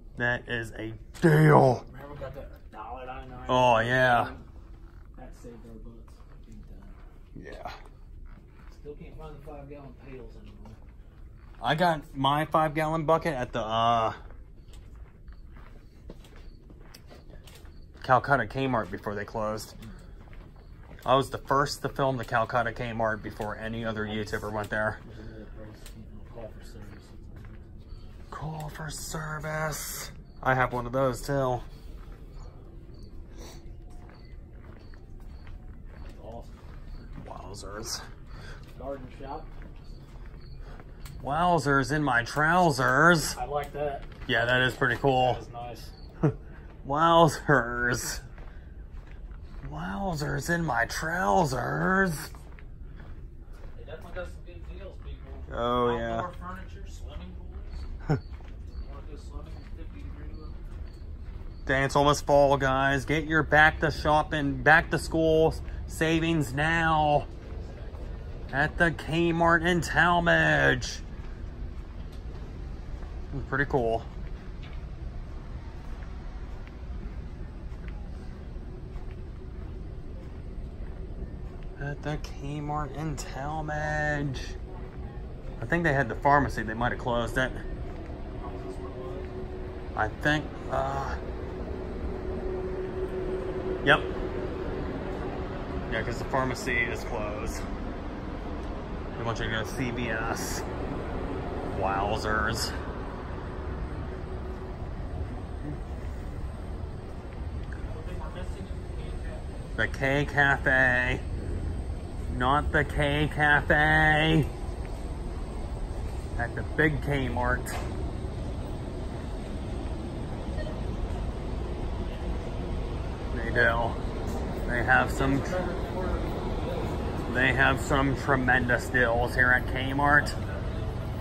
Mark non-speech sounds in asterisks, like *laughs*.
That is a deal. Remember we got that dollar? Oh, yeah. That saved our butts. Yeah. Still can't find the five gallon pails anymore. I got my five gallon bucket at the, uh, Calcutta Kmart before they closed. I was the first to film the Calcutta Kmart before any other YouTuber went there. Call for service. I have one of those too. Wowzers. Garden shop. Wowzers in my trousers. I like that. Yeah, that is pretty cool. That's nice. *laughs* Wowzers. Wowzers in my trousers. They definitely got some good deals, people. Oh, yeah. Outdoor furniture, swimming pools. *laughs* Want to go swimming in 50 degree weather? Dang, it's almost fall, guys. Get your back to shopping, back to school savings now at the Kmart in Tallmadge. Pretty cool. At the Kmart in Tallmadge. I think they had the pharmacy. They might have closed it. I think, uh, yep. Yeah, because the pharmacy is closed. They want you to go to CVS. Wowzers. The K Cafe. Not the K Cafe. At the big Kmart. They do. They have some They have some tremendous deals here at Kmart.